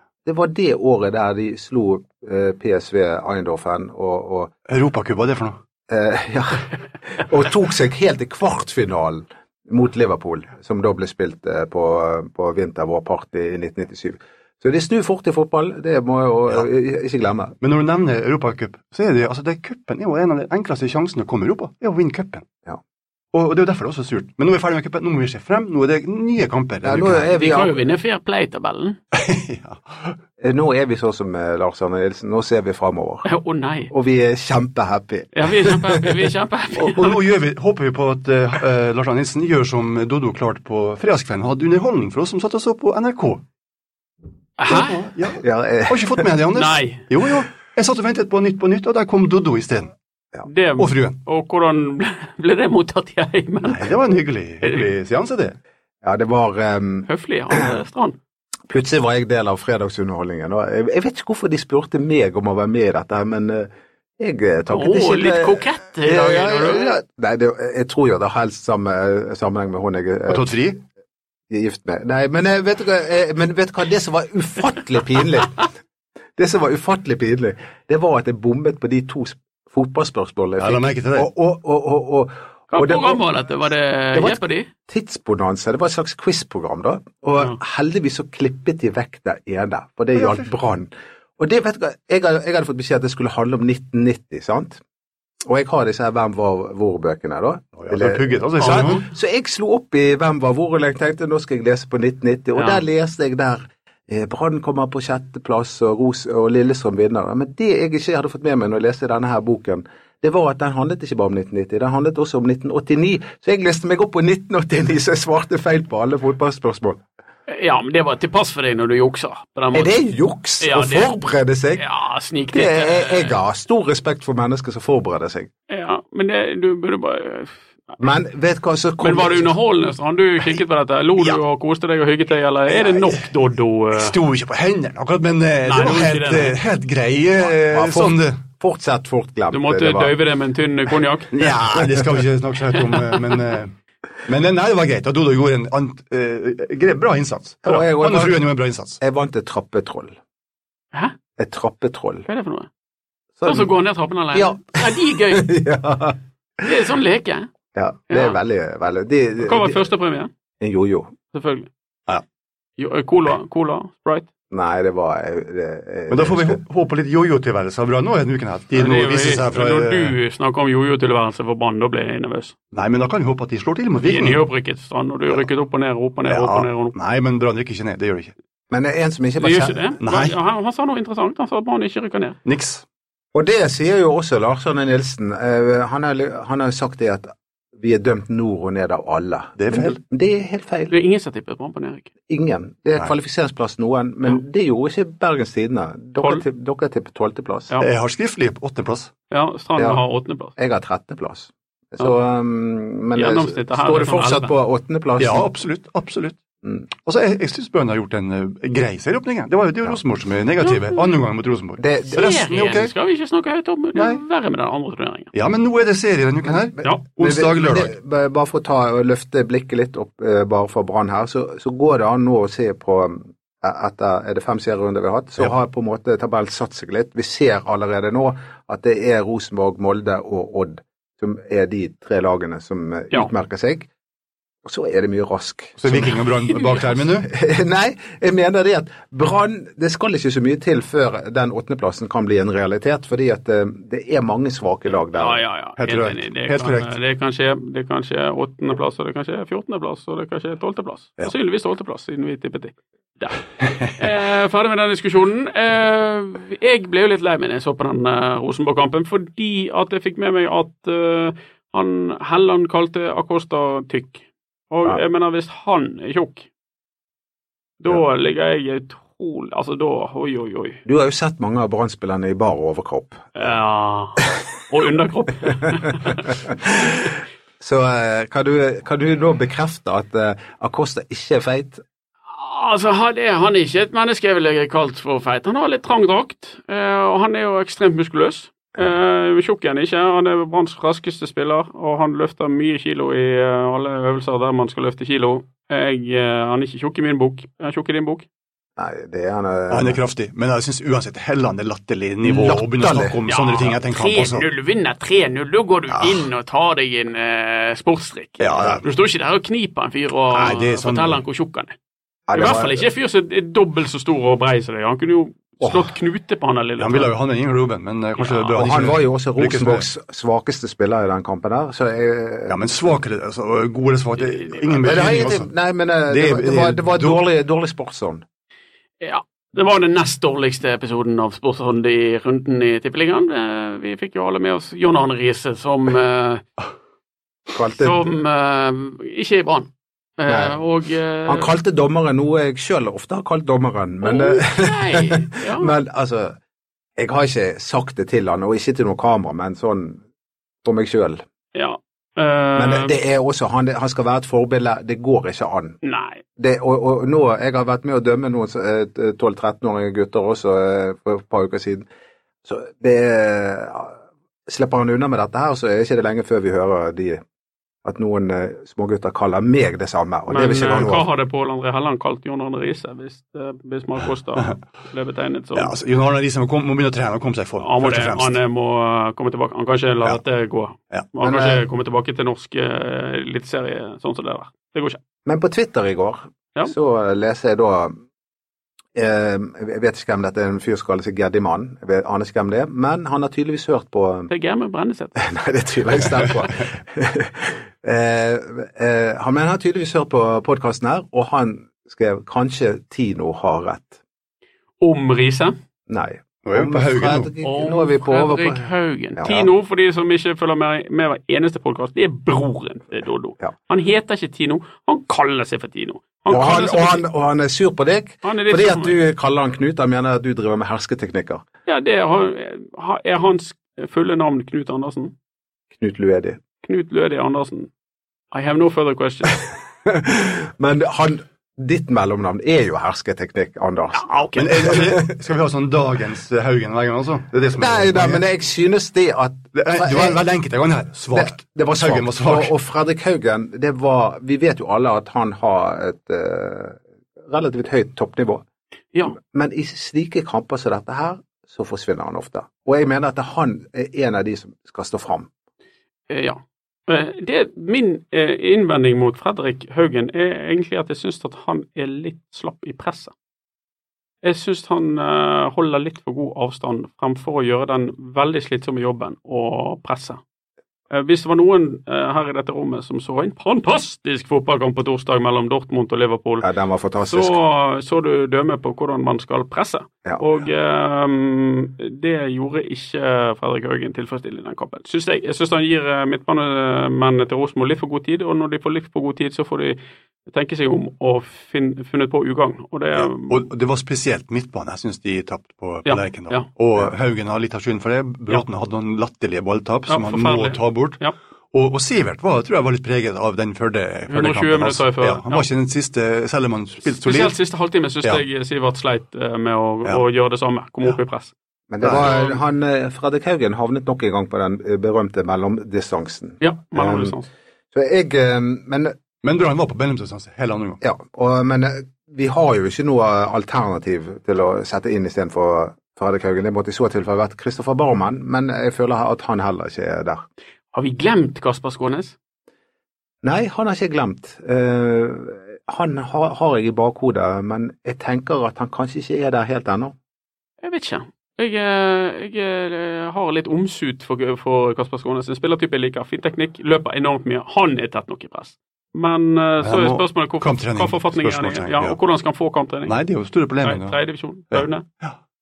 Det var det året der de slo eh, PSV Eindhoven og, og Europacup, hva er det for noe? Eh, ja. Og tok seg helt til kvartfinalen mot Liverpool, som da ble spilt eh, på, på Winter War Party i 1997. Så det snur fort i fotball, det må jeg jo eh, ikke glemme. Men når du nevner Europacup, så er det altså det er cupen er jo en av de enkleste sjansene å komme i Europa. Det er å vinne cupen. Ja. Og og det er jo derfor det er også surt. Men nå er vi ferdig med cupen, nå må vi se frem. Nå er det nye kamper. Ja, denne nå, uken her. er vi, Vi kan jo vinne Fair Play-tabellen. ja. eh, nå er vi sånn som eh, Lars Arne Nilsen, nå ser vi framover. Å nei. Og vi er kjempehappy. Ja, vi er kjempehappy. Vi er kjempehappy. Og, og nå gjør vi, håper vi på at eh, Lars Arne Nilsen gjør som Dodo klarte på fredagskvelden. Hadde underholdning for oss som satt og så på NRK. Hæ? Ja. Ja, eh, Har ikke fått med deg, Anders? Nei. Jo, jo. Jeg satt og ventet på Nytt på Nytt, og der kom Dodo isteden. Det, Og fruen. og hvordan ble, ble det mottatt i heimen? Nei, det var en hyggelig, hyggelig seanse, det. ja, det var eh, Høflig, han Strand. Plutselig var jeg del av fredagsunderholdningen. Og jeg, jeg vet ikke hvorfor de spurte meg om å være med i dette, her, men eh, jeg eh, Å, takket ikke litt nei. kokett i Ja, dag. ja, er du? ja, ja. Nei, det, jeg tror jo det har helst samme, sammenheng med hun jeg Har tatt fri? gift med. Nei, men eh, vet du hva, eh, men vet du hva det som var ufattelig pinlig? Det som var ufattelig pinlig, det var at jeg bommet på de to sp- fotballspørsmålene Jeg jeg la fikk. merke til det. Og, og, og, og, og, Hva og det program var var dette? Var det, Det var- Jeopardy? tidsbonanza, det var et slags quizprogram, da. Og Ja. heldigvis så klippet de vekk det ene, for det gjaldt Brann. Og det, vet du hva, jeg, hadde- jeg hadde fått beskjed at det skulle handle om 1990, sant? Og jeg har disse her Hvem var hvor-bøkene, da. Ja, du har pugget, Så, altså, ikke sant? så jeg slo opp i Hvem var hvor, og jeg tenkte nå skal jeg lese på 1990, og Ja. der leste jeg der eh, Brann kommer på sjetteplass, og, Ros- og Lillestrøm vinner. Ja, Men det jeg ikke hadde fått med meg når jeg leste denne her boken, det var at den handlet ikke bare om 1990, den handlet også om 1989. Så jeg leste meg opp på 1989, så jeg svarte feil på alle fotballspørsmål. Ja, men det var til pass for deg når du juksa. på den Er det måten. juks Ja, å det- forberede seg? Ja, Det er, sniktitt. jeg har stor respekt for mennesker som forbereder seg. Ja, men det, du burde bare Men vet du hva, så kom Men var det underholdende, Strand? Du kikket på dette. Lo du Ja. og koste deg og hygget deg, eller er det nok Doddo? eh? Jeg sto ikke på hendene akkurat, men Nei, eh, det var det var ikke helt, det. eh, helt greie eh, Ja, for- sånn det. Fortsett fortglemt. Du måtte det var- døyve det med en tynn konjakk? Ja, det skal vi ikke snakke så høyt om, eh, men eh, men eh, nei, det var greit. og Dodo gjorde en ant, eh, gre- bra innsats. Ja, jeg- Han og fruen gjorde en bra innsats. Jeg vant et trappetroll. Hæ? Et trappetroll. Hva er det for noe? Så- Sånn som går ned trappen alene? Ja. Nei, de er gøy. ja. Det er sånn leke. ja, det er Ja. veldig, veldig de, de, Hva var førstepremien? En jojo. Selvfølgelig. Ja. Jo, eh, Cola, cola, Sprite. Nei, det var jeg- det, eh, jeg- Men da får vi hå- håpe litt jojo-tilværelse av bra nå denne uken. her. De Det nå er jo viser seg helt- fra, Når eh, du snakker om jojo-tilværelse for Brann, da blir jeg nervøs. Nei, men da kan vi håpe at de slår til mot Vi er Viking. nyopprykket, Strand, og du er rykket opp og ned, opp og ned, opp og ned. Og opp. Nei, men Brann rykker ikke ned. Det gjør de ikke. Men det er en som ikke Det var gjør ikke kjent. det? Nei. Ja, han, han sa noe interessant. Han sa at Brann ikke rykker ned. Niks. Og det sier jo også Lars Arne Nilsen. Eh, han har han har jo sagt det at vi er dømt nord og ned av alle. Det er feil. Men Det er helt feil. Det er ingen som tippet Brann på nedrykk. Ingen. Det er Nei. kvalifiseringsplass noen, men det gjorde ikke Bergens Tidende. Dere, Tolv. tipp- dere tippet tolvteplass. Ja. Jeg har skriftlig på åttendeplass. Ja, Strand Ja. har åttendeplass. Jeg har trettendeplass. Så, um, men Gjennomsnittet her står er det sånn fortsatt elleve. på åttendeplass? Ja, absolutt. Absolutt. Mm. Altså, Jeg, jeg syns Brann har gjort en eh, grei serieåpning. jeg. Det var jo det Ja. Rosenborg som er negative. Andre gang mot Rosenborg. Det, det, Resten er Serien ok. skal vi ikke snakke høyt om. Det er Nei. verre med den andre turneringen. Ja, men nå er det serie denne uken her. Ja. Onsdag, Men- men lørdag. det- bare- Bare for å ta og løfte blikket litt opp eh, bare for Brann her, så, så går det an nå å se på eh, etter er det fem serierunder vi har hatt, så Ja. har på en måte tabellen satt seg litt. Vi ser allerede nå at det er Rosenborg, Molde og Odd som er de tre lagene som eh, Ja. utmerker seg. Og så er det mye rask. Så er Viking og Brann bak der, men nå? Nei, jeg mener det at Brann Det skal ikke så mye til før den åttendeplassen kan bli en realitet, fordi at eh, det er mange svake lag der. Ja, ja, ja. Helt Helt korrekt. enig. Det Helt korrekt. kan, det kan skje, det kan skje åttendeplass, og det kan skje fjortendeplass, og det kan skje tolvteplass. Ja. Sannsynligvis tolvteplass, siden vi tippet det. Der. Eh, ferdig med den diskusjonen. Eh, jeg ble jo litt lei meg da jeg så på den eh, Rosenborg-kampen, fordi at jeg fikk med meg at eh, han Helland kalte Acosta tykk. Og Ja. jeg mener, hvis han er tjukk, da Ja. ligger jeg utrolig Altså, da Oi, oi, oi. Du har jo sett mange av Brann-spillerne i bar overkropp. Ja. Og underkropp. Så eh, kan du, kan du nå bekrefte at eh, Acosta ikke er feit? Altså, han er, han er ikke et menneske jeg ville kalt for feit. Han har litt trang drakt, eh, og han er jo ekstremt muskuløs. Eh, Tjukk er han ikke. Han er Branns raskeste spiller, og han løfter mye kilo i eh, alle øvelser der man skal løfte kilo. Jeg, eh, han er ikke tjukk i min bok. Er han tjukk i din bok? Nei, det er han eh, Han er kraftig, men jeg syns uansett Helland er latterlig nivå å begynne å snakke om sånne ting etter en kamp også. 3-0, vinner 3-0. Da går du Ja. inn og tar deg en eh, sportsdrikk. Ja, ja. Du står ikke der og kniper en fyr og Nei, det er sånn- forteller han hvor tjukk han er. Ja, I det hvert var- fall ikke en fyr som er dobbelt så stor og brei som deg. Han kunne jo slått knute på han der lille. Han ville jo ha den ingen Ruben, men eh, kanskje Ja, det er bra Og han var jo også lykkes med det. Rosenborgs svakeste spiller i den kampen der, så jeg Ja, men svakere, altså, gode eller svake, ingen Nei, det har betydning, altså. ingenting- Nei, men eh, det, Det var- er- det var, det var det er- dårlig, dårlig sportsånd. Ja. Det var den nest dårligste episoden av Sportsrunde i runden i Tippeligaen. Eh, Vi fikk jo alle med oss John Arne Riise, som, eh, Kalte- som eh, ikke er i Brann. Eh, Nei. Og eh, Han kalte dommeren noe jeg sjøl ofte har kalt dommeren, men, eh, ok, ja. men altså Jeg har ikke sagt det til han, og ikke til noe kamera, men sånn for meg sjøl. ja. Men Eh, det, det er også han, det- han skal være et forbilde. Det går ikke an. Nei. Det, og, og nå, Jeg har vært med å dømme noen eh, 12-13-årige gutter også eh, for et par uker siden. Så det Slipper han unna med dette her, så er det ikke det lenge før vi hører de at noen eh, smågutter kaller meg det samme. og det Men vil ikke eh, være hva noe. har det Pål André Helland kalt John Arne Riise, hvis, eh, hvis Mark Kosta ble betegnet som Ja, altså, Jon Arne Riise må, komme- må begynne å trene og komme seg i form, han må, først det, og han fremst. eh, må eh, komme tilbake. Han kan ikke la Ja. dette gå. Ja. Han Men, kan eh, ikke komme tilbake til norsk eh, eliteserie sånn som det der. Det går ikke. Men på Twitter i går Ja. så leser jeg da eh, Jeg vet ikke hvem dette er, en fyr som kaller seg Geddimann. Jeg vet- aner ikke hvem det er, men han har tydeligvis hørt på Det er gamet Brenneseth. Nei, det tviler jeg sterkt på. eh, eh, han mener han har tydeligvis hørt på podkasten her, og han skrev 'Kanskje Tino har rett'. Om Riise. Nei. Nå er vi på Haugen nå. Fredrik- Nå er vi på over på Fredrik Haugen. Ja. Tino, for de som ikke følger med, med hver eneste podkast, det er broren til Doddo. Ja. Han heter ikke Tino, han kaller seg for Tino. og han, kaller seg og, for han, og han er sur på deg Tino. Han er litt fordi som- at du kaller han Knut. Han mener at du driver med hersketeknikker. Ja, det er, han- er hans fulle navn Knut Andersen? Knut Luedi. Knut Lødi Andersen. I have no further questions. Men han, ditt mellomnavn er jo hersketeknikk, Anders. Ja, ok. Men er, er, det- skal vi ha sånn dagens eh, Haugen hver gang, altså? Det er det som er Nei, nei, men jeg synes det at det, er- det var veldig enkelt en gang her. Svakt. Det, det var svakt. Haugen var svak. Og, og Fredrik Haugen, det var Vi vet jo alle at han har et eh, relativt høyt toppnivå. Ja, Men i slike kamper som dette her, så forsvinner han ofte. Og jeg mener at han er en av de som skal stå fram. eh, ja. Eh, Det, min eh, innvending mot Fredrik Haugen er egentlig at jeg syns at han er litt slapp i presset. Jeg syns han eh, holder litt for god avstand fremfor å gjøre den veldig slitsomme jobben å presse. Eh, Hvis det var noen eh, her i dette rommet som så en fantastisk fotballkamp på torsdag mellom Dortmund og Liverpool, Ja, den var fantastisk. så, så du dømme på hvordan man skal presse. Ja. Og ehm, det gjorde ikke Fredrik Haugen tilfredsstillende i den kampen, syns jeg. Jeg syns han gir eh, midtbanemennene til Rosenborg litt for god tid, og når de får litt for god tid, så får de tenke seg om og fin, funnet på ugagn. Og det ehm, Ja, og det var spesielt midtbane. Jeg syns de tapte på, på Ja, Lerkendal. ja. Og Haugen har litt av skylden for det. Bråten hadde noen latterlige balltap som Ja, han må forferdelig. ta bort. Ja. Og, og Sivert var, tror jeg var litt preget av den før det. før det 120 kampen hans. minutter før, Ja, han ja. var ikke den siste, selv om han spilte Spesielt solid. siste halvtime syns Ja. jeg Sivert sleit eh, med å, Ja. å gjøre det samme, komme opp i press. Men det Ja. var, han, eh, Fredrik Haugen havnet nok en gang på den eh, berømte mellomdistansen. Ja, Ehm, mellom Um, distanse. Så jeg, eh, men, Men Brann var på mellomdistanse hele andre gang. ja, og, men eh, vi har jo ikke noe alternativ til å sette inn istedenfor Fredrik Haugen. Det måtte i så tilfelle vært Kristoffer Barmen, men jeg føler at han heller ikke er der. Har vi glemt Kasper Skånes? Nei, han har ikke glemt. Eh, han har, har jeg i bakhodet, men jeg tenker at han kanskje ikke er der helt ennå. Jeg vet ikke. Jeg, eh, jeg eh, har litt omsut for, for Kasper Skånes. En spillertype jeg liker. Fin teknikk, løper enormt mye. Han er tett nok i press. Men eh, så er Han må- spørsmålet hvor, kamptrening. hva forfatningen er han i. Spørsmålstegn, Ja, ja. og hvordan skal han få kamptrening? Nei, det er jo store problemer nå. Tredjedivisjon? Ja. Aune? Ja.